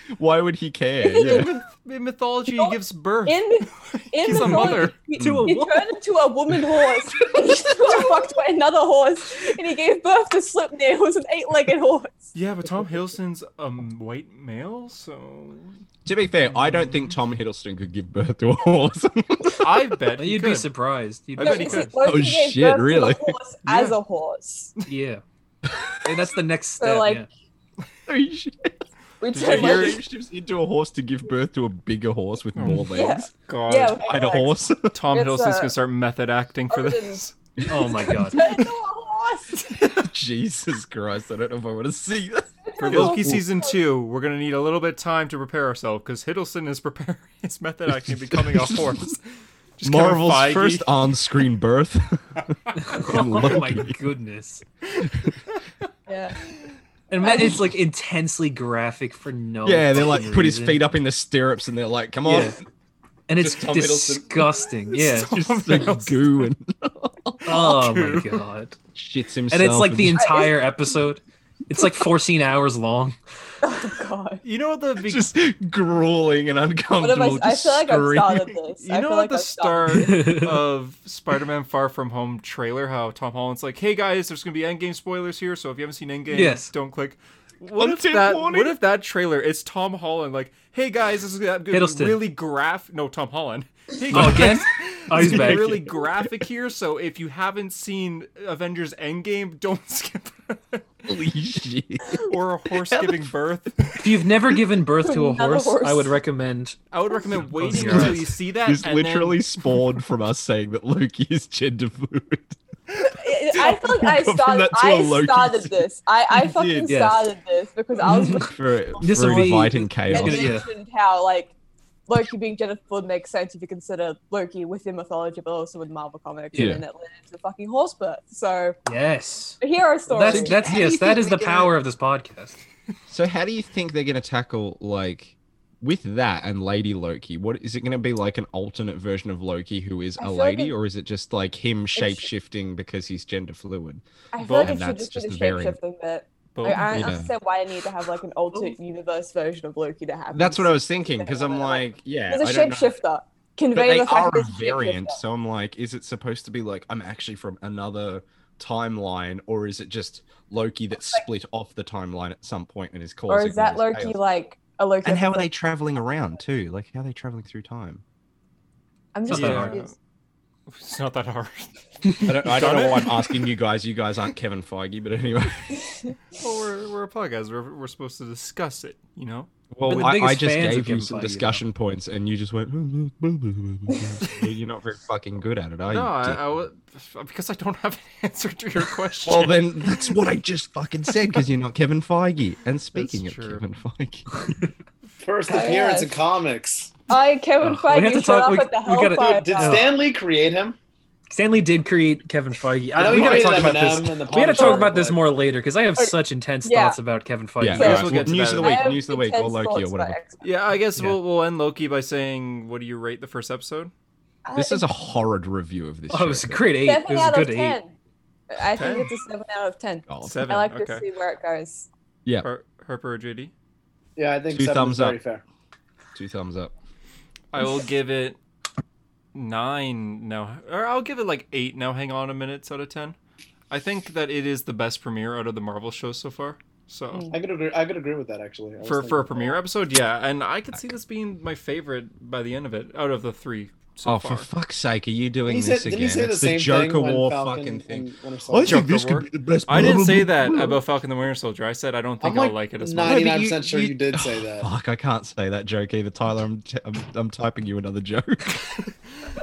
Why would he care? Yeah. in, myth- in mythology, he No, gives birth. In in He's a mythology, mother. He, To a he woman. turned into a woman horse. and he got fucked by another horse, and he gave birth to Slipknot, who's an eight-legged horse. yeah, but Tom Hiddleston's a white male, so to be fair, I don't think Tom Hiddleston could give birth to a horse. I bet he You'd could. be surprised. You'd I be bet he it's like surprised. could. Loki Oh, gave shit, birth to a really? horse Yeah. as a horse. Yeah. And that's the next So, step. like, yeah. Holy shit. We Did So you turned he hear- Loki. shapeshifts into a horse to give birth to a bigger horse with more Yeah. legs. God, Yeah, okay, I had a like, horse. Tom It's, Hiddleston's uh, gonna start method acting for Odin. this. Oh my god. Turned into a horse. Jesus Christ, I don't know if I want to see that. For Loki season two, we're gonna need a little bit of time to prepare ourselves because Hiddleston is preparing his method acting, becoming a horse. Just Kevin Marvel's Feige. first on screen birth. oh my goodness. Yeah. And man, it's like intensely graphic for no. yeah, they like put his reason. feet up in the stirrups and they're like, come on. Oh, Yeah. and it's Just Tom Hiddleston. disgusting. Yeah. Tom Just like Hiddleston. goo and Oh my Dude. god. shits himself. And it's like the and- entire episode. It's like 14 hours long. Oh god. You know what the big just grueling and What have I? uncomfortable. I just feel like I've screaming. started this. You I know at feel like the I've started start this. of Spider-Man Far From Home trailer how Tom Holland's like, "Hey guys, there's gonna be Endgame spoilers here, so if you haven't seen Endgame, Yes. don't click." What if Content that? warning. What if that trailer? It's Tom Holland like, "Hey guys, this is gonna be Hiddleston. really graph." No, Tom Holland. Hey Oh, again? Oh, It's he's gonna be back. really graphic here, so if you haven't seen Avengers Endgame, don't skip Holy shit. or a horse giving birth. If you've never given birth to a Another horse, horse. I would recommend. I would recommend waiting God. until you see that. This and then- literally spawned from us saying that Loki is gender fluid. It- I feel like I Go from started. that to a I Loki started scene. this. I, I You fucking did, yes. started this because I was for This for will be- inviting it's chaos. and gonna- yeah. mentioned how like Loki being Jennifer Ford makes sense if you consider Loki within mythology, but also with Marvel comics, Yeah. and then it led to fucking horse birth. So Yes. the hero story. That's that's How do you yes. That think is they the get- power of this podcast. So how do you think they're going to tackle like with that and Lady Loki, what is it going to be like an alternate version of Loki who is I a feel like lady, it- or is it just like him shape shifting because he's gender fluid? I Both. feel like And it should that's just be the just very- shapeshifting bit. Both. Like, I don't Yeah. understand why I need to have like an alternate universe version of Loki to happen. That's what I was thinking because Yeah, I'm like, yeah, There's I a don't know. shapeshifter. Convey But they the fact are that a it's variant, shapeshifter. so I'm like, is it supposed to be like I'm actually from another timeline, or is it just Loki that split off the timeline at some point and is causing? Or is all that this Loki chaos? like a Loki? And how are that's they traveling around too? Like, how are they traveling through time? like- I'm just It's not that Yeah. hard. confused. It's not that hard. I don't, I Done don't know it? why I'm asking you guys. You guys aren't Kevin Feige, but anyway. Well, we're, we're a podcast. We're, we're supposed to discuss it, you know? But Well, the I, biggest I just fans of gave you Kevin some Feige, discussion points, and you just went. You're not very fucking good at it, are you? no, I, dick? I w- because I don't have an answer to your question. Well, then that's what I just fucking said because you're not Kevin Feige. And speaking of true. Kevin Feige, First Oh, appearance yes. in comics. I Kevin Ugh, we have Feige to showed talk- up we- at the we gotta- Hellfire. Dude, did Gala. Stanley create him? Stanley did create Kevin Feige. I- I know we he gotta created talk about this. Eminem and the We gotta Pawn talk Shop, about this but- more later because I have Or- such intense yeah. thoughts about Kevin Feige. yeah, So- alright, We'll well, get to news that of the in a week, I have news of the week, or intense Loki, or thoughts about whatever. X-Men. yeah, I guess Yeah. we'll, we'll end Loki by saying, what do you rate the first episode? I- This is a horrid review of this. Oh, show. it was a great eight. It seven was a out of good eight. ten. I think Ten? it's a seven out of ten. God. Seven. I like okay. to see where it goes. Her- Herper or JD? Yeah, I think Two seven thumbs is very up. fair. Two thumbs up. I will give it nine now, or I'll give it like eight now. Hang on a minute, out of ten. I think that it is the best premiere out of the Marvel shows so far. So I could agree. I could agree with that actually. Mm, I was for thinking for a about premiere episode, yeah, and I could see this being my favorite by the end of it, out of the three so oh, far. for fuck's sake, are you doing He this said, didn't again? he say the it's same the Joker thing when War Falcon fucking thing. and Winter I Soldier? Joker think this War. could be the best. I didn't say that about Falcon the Winter Soldier. I said I don't think I'm I'll like like it as much. nine- No, but 99% sure you did say that. Fuck, I can't say that joke either, Tyler. I'm, t- I'm, I'm typing you another joke.